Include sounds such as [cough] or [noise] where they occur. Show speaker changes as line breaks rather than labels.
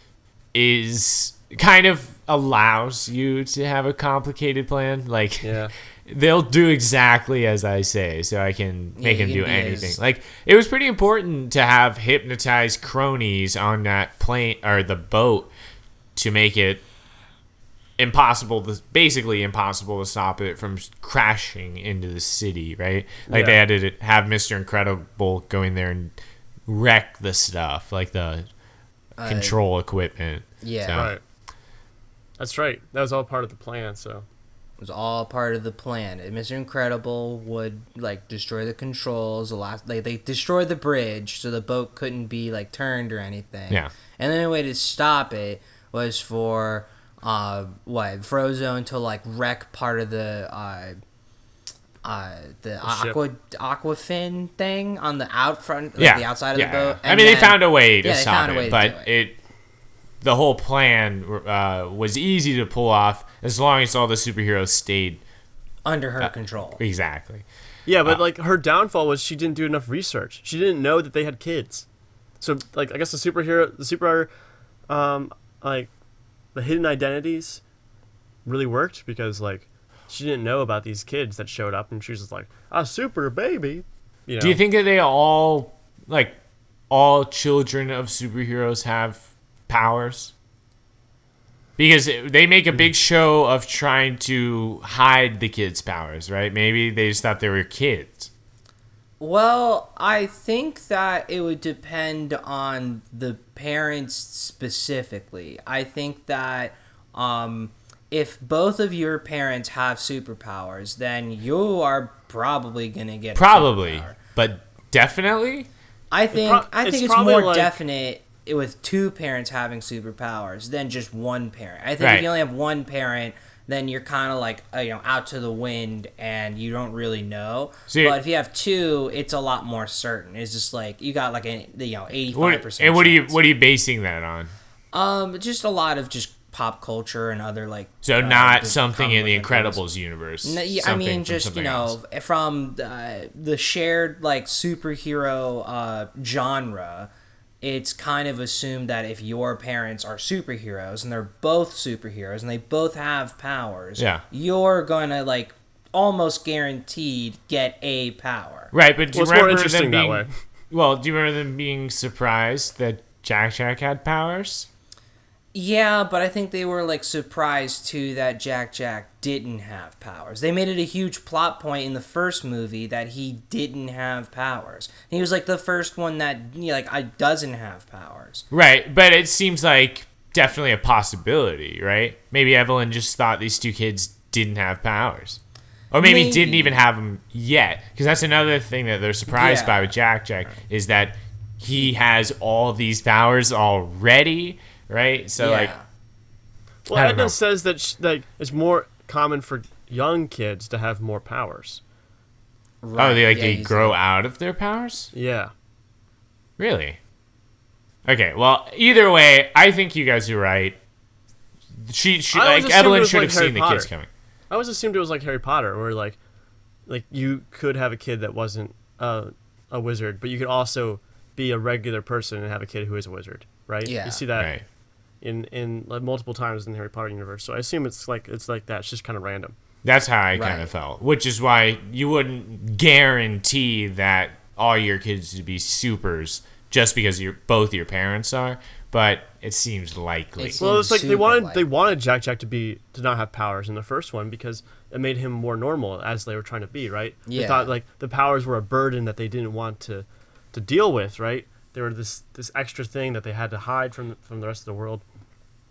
is kind of allows you to have a complicated plan. Like,
Yeah.
They'll do exactly as I say, so I can make
you
them do anything.
as-
Like, it was pretty important to have hypnotized cronies on that plane or the boat to make it impossible to basically impossible to stop it from crashing into the city right like they had to have mr incredible go in there and wreck the stuff like the control equipment
yeah.
So-
Right. That's right. That was all part of the plan. So
It was all part of the plan. And Mr. Incredible would like destroy the controls. The last, like they destroyed the bridge, so the boat couldn't be like turned or anything.
Yeah.
And the only way to stop it was for uh what Frozone to like wreck part of the uh uh the
ship.
aqua fin thing on the out front, like
yeah
the outside of
yeah.
the boat.
i
and
mean they found a way to
Yeah, they
stop
found a way
it
to
but
it.
it the whole plan uh, was easy to pull off as long as all the superheroes stayed
under
uh,
her control.
exactly
yeah,
Uh,
but like her downfall was she didn't do enough research. She didn't know that they had kids. So like I guess the superhero, the super, um, like the hidden identities really worked because like she didn't know about these kids that showed up and she was just like a super baby. You know?
Do you think that they all like all children of superheroes have powers? Because they make a big show of trying to hide the kids' powers, right? Maybe they just thought they were kids.
Well, I think that it would depend on the parents specifically. I think that um, if both of your parents have superpowers, then you are probably gonna get
Probably,
superpower.
but definitely.
I think
pro-
I think it's
probably
more
like-
definite with two parents having superpowers than just one parent. I think if you only have one parent, then you're kind of like uh, you know out to the wind and you don't really know.
So
but if you have two, it's a lot more certain. It's just like you got like a you know eighty five percent.
and what are you what are you basing that on?
Um, just a lot of just pop culture and other like.
So
uh,
not something in the Incredibles universe.
No, yeah, I mean, just you know,
else.
from uh, the shared like superhero uh, genre, it's kind of assumed that if your parents are superheroes and they're both superheroes and they both have powers,
Yeah.
you're gonna like almost guaranteed get a power.
Right, but do
Well,
you
it's more
remember
interesting
them
that
being?
way. [laughs]
Well, do you remember them being surprised that Jack Jack had powers?
Yeah, but I think they were like surprised too that Jack Jack didn't have powers. They made it a huge plot point in the first movie that he didn't have powers. He was like the first one that you know, like I doesn't have powers.
Right, but it seems like definitely a possibility, right? Maybe Evelyn just thought these two kids didn't have powers. Or maybe, didn't even have them yet. Because that's another thing that they're surprised
Yeah.
by with Jack Jack is that he has all these powers already, right? So, like,
Well, Edna
know.
says that sh- like it's more common for young kids to have more powers.
oh, they like
yeah,
they grow
like-
out of their powers?
Yeah.
Really? Okay, well, either way, I think you guys are right. She, she like Evelyn should
like
have
Harry
seen the kids coming.
I always assumed it was like Harry Potter, where like, like you could have a kid that wasn't uh, a wizard, but you could also be a regular person and have a kid who is a wizard, right?
Yeah.
You see that
Right.
In in like, multiple times in the Harry Potter universe. So I assume it's like it's like that. It's just kind of random.
That's how I kind of felt, which is why you wouldn't guarantee that all your kids would be supers just because your both your parents are, but it seems likely.
It's-
Well, it's like they wanted
light.
they wanted Jack Jack to be to not have powers in the first one because it made him more normal as they were trying to be, right? They
Yeah.
thought like the powers were a burden that they didn't want to to deal with, right? They were this this extra thing that they had to hide from from the rest of the world.